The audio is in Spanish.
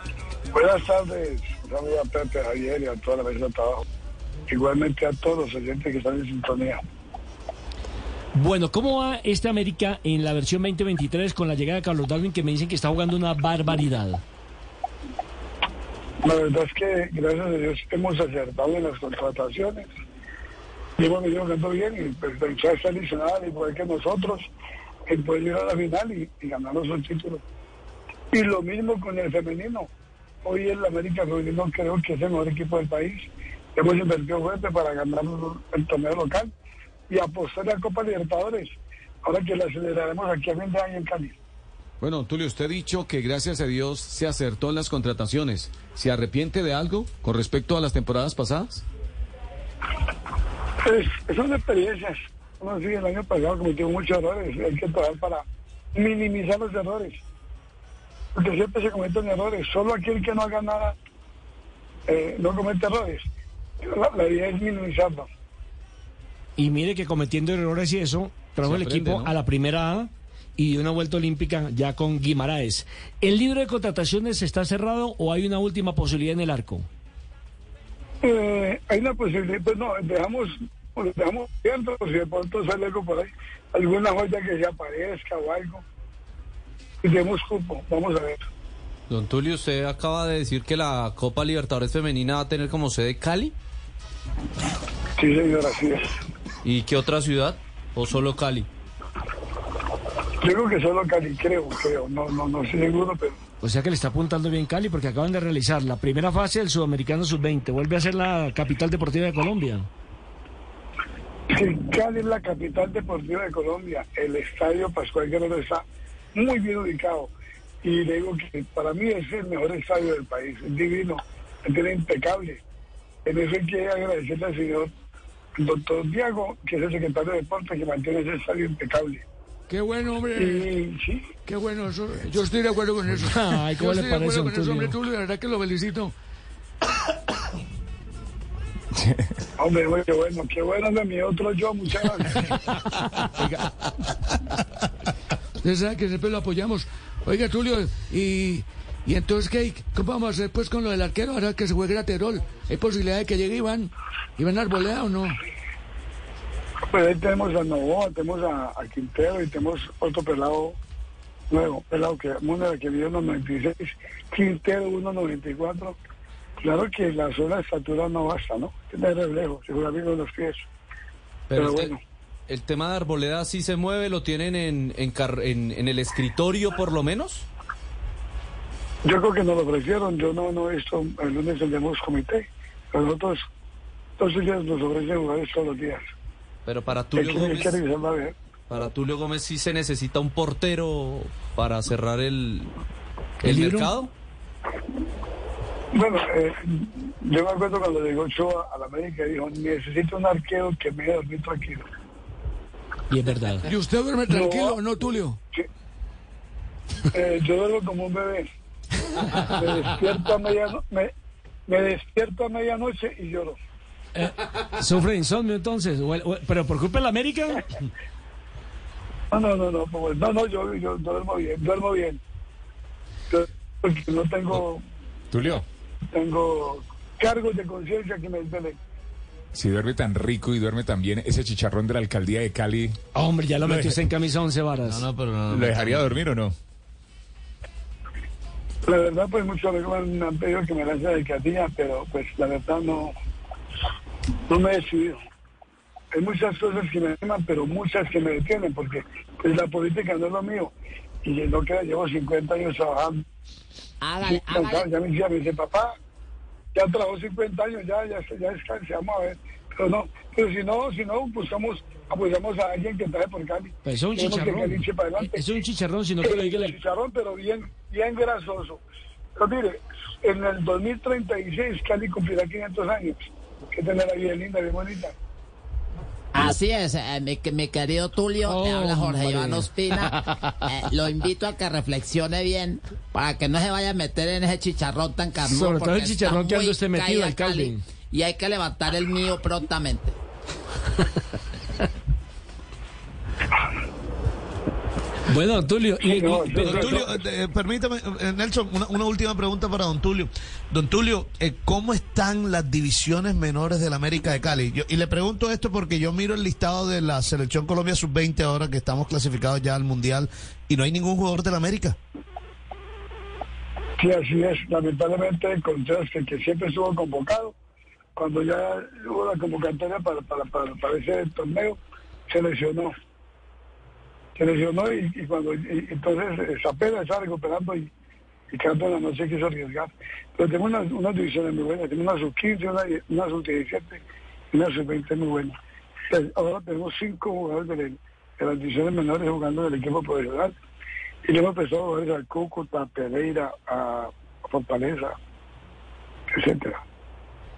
Buenas tardes. Saludos a Pepe, Javier y a toda la mesa de trabajo. Igualmente a todos los oyentes que están en sintonía. Bueno, ¿cómo va este América en la versión 2023 con la llegada de Carlos Darwin que me dicen que está jugando una barbaridad? La verdad es que, gracias a Dios, hemos acertado en las contrataciones. Y hemos venido bien y pues ya está adicional, igual que nosotros, en poder llegar a la final y, y ganarnos un título. Y lo mismo con el femenino. Hoy el América Femenino creo que es el mejor equipo del país. Hemos invertido fuerte para ganar el torneo local y apostar a Copa Libertadores. Ahora que la aceleraremos aquí a fin de año en Cali. Bueno, Tulio, usted ha dicho que gracias a Dios se acertó en las contrataciones. ¿Se arrepiente de algo con respecto a las temporadas pasadas? Pues, son experiencias. Uno sí, el año pasado cometió muchos errores. Hay que trabajar para minimizar los errores. Porque siempre se cometen errores. Solo aquel que no haga nada eh, no comete errores. La, la idea es minimizarlos. Y mire que cometiendo errores y eso, trajo el aprende, equipo ¿no? a la primera A y una vuelta olímpica ya con Guimaraes. ¿El libro de contrataciones está cerrado o hay una última posibilidad en el arco? Eh, hay una posibilidad, pues no, dejamos, pues, dejamos si de pronto sale algo por ahí, alguna joya que se aparezca o algo. Y tenemos cupo, vamos a ver. Don Tulio, usted acaba de decir que la Copa Libertadores Femenina va a tener como sede Cali. Sí, señor, así es. ¿Y qué otra ciudad? ¿O solo Cali? Yo creo que solo Cali, creo, creo, no, no, no estoy seguro, pero O sea que le está apuntando bien Cali porque acaban de realizar la primera fase del Sudamericano Sub-20. Vuelve a ser la capital deportiva de Colombia. Sí, Cali es la capital deportiva de Colombia. El estadio Pascual Guerrero está muy bien ubicado. Y le digo que para mí es el mejor estadio del país. Es divino, es impecable. En eso hay que agradecerle al señor doctor Diago, que es el secretario de Deportes, que mantiene ese estadio impecable. Qué bueno, hombre. Y sí, Qué bueno. Eso, yo estoy de acuerdo con eso. Ay, ¿cómo yo le estoy de parece, acuerdo con eso, hombre, Tulio? De verdad que lo felicito. hombre, qué bueno, qué bueno de mi otro yo, muchas gracias. Usted sabe que siempre lo apoyamos. Oiga, Tulio, y, y entonces, ¿qué? ¿Cómo vamos a hacer pues con lo del arquero ahora que se juegue a Terol? ¿Hay posibilidad de que llegue Iván? ¿Iván Arboleda o no? Pues ahí tenemos a Novoa, tenemos a, a Quintero y tenemos otro pelado nuevo, pelado que Múnera que vive 1.96, Quintero 1.94. Claro que la sola estatura no basta, ¿no? Tiene reflejo, se juega bien con los pies. Pero, el, te- bueno, el tema de Arboleda sí se mueve, lo tienen en, en, car- en- en el escritorio por lo menos. yo creo que nos lo ofrecieron, yo no, no he visto, el lunes tendremos comité, pero nosotros todos los días nos ofrecen jugadores todos los días. Pero para Tulio Gómez, ver. para Tulio Gómez sí se necesita un portero para cerrar el, ¿El mercado. Bueno, eh, yo me acuerdo cuando llegó Ochoa a la América y dijo, necesito un arquero que me deje dormir tranquilo. Y es verdad. ¿Y usted duerme tranquilo No. o no, Tulio? Eh, yo duermo como un bebé. Me despierto a medianoche, me, me despierto a medianoche y lloro. ¿Sufre de insomnio entonces? ¿O el- o- ¿Pero por culpa de la América? No, no, no, no, no, no, yo, yo duermo bien, duermo bien. Yo- porque no tengo, Tulio, tengo cargos de conciencia que me desvelen. si duerme tan rico y duerme tan bien, ese chicharrón de la alcaldía de Cali, Hombre, ya lo metió usted en camisa 11 varas. No, no, pero no, no. ¿lo dejaría dormir o no? La verdad, pues muchos amigos me han pedido que me lance de Catilla, pero pues la verdad no, no me he decidido. Hay muchas cosas que me animan, pero muchas que me detienen, porque pues la política no es lo mío. Y no que llevo 50 años trabajando. Hágale, hágale, Ya me decía, me dice, papá, ya trabajó 50 años, ya, ya, ya descanse, vamos a ver. Pero no, pero si no, si no, buscamos, apoyamos a alguien que trae por Cali. Pues es un Queremos chicharrón. Para adelante. Es un chicharrón, sino que lo diga el... Chicharrón, pero bien, bien grasoso. Pero mire, en el 2036 Cali cumplirá 500 años. Que tener la vida linda, bien bonita. Así es, eh, mi, mi querido Tulio, le habla Jorge. Iván Ospina. Eh, lo invito a que reflexione bien para que no se vaya a meter en ese chicharrón tan carnudo. Sobre todo el chicharrón que anda muy usted metido, alcalde. Cali, Y hay que levantar el mío prontamente. Bueno, Tulio, y, No, Don Tulio, eh, permítame, eh, Nelson, una, una última pregunta para don Tulio. Don Tulio, eh, ¿cómo están las divisiones menores del América de Cali? Yo- y le pregunto esto porque yo miro el listado de la Selección Colombia Sub-20 ahora que estamos clasificados ya al Mundial y no hay ningún jugador del América. Sí, así es. Lamentablemente, Contreras, que, que siempre estuvo convocado, cuando ya hubo la convocatoria para, para, para, para ese torneo, se lesionó. Se lesionó y, y cuando y- entonces Zapela está recuperando y, y Cárdenas no se quiso arriesgar. Pero tengo unas, unas divisiones muy buenas. Tengo una sub-15, una, una sub-17 y una sub-20 muy buena. Pues, ahora tenemos cinco jugadores de, la- de las divisiones menores jugando en el equipo profesional. Y le hemos empezado a ver al Cúcuta, a Pereira, a Fortaleza, etcétera.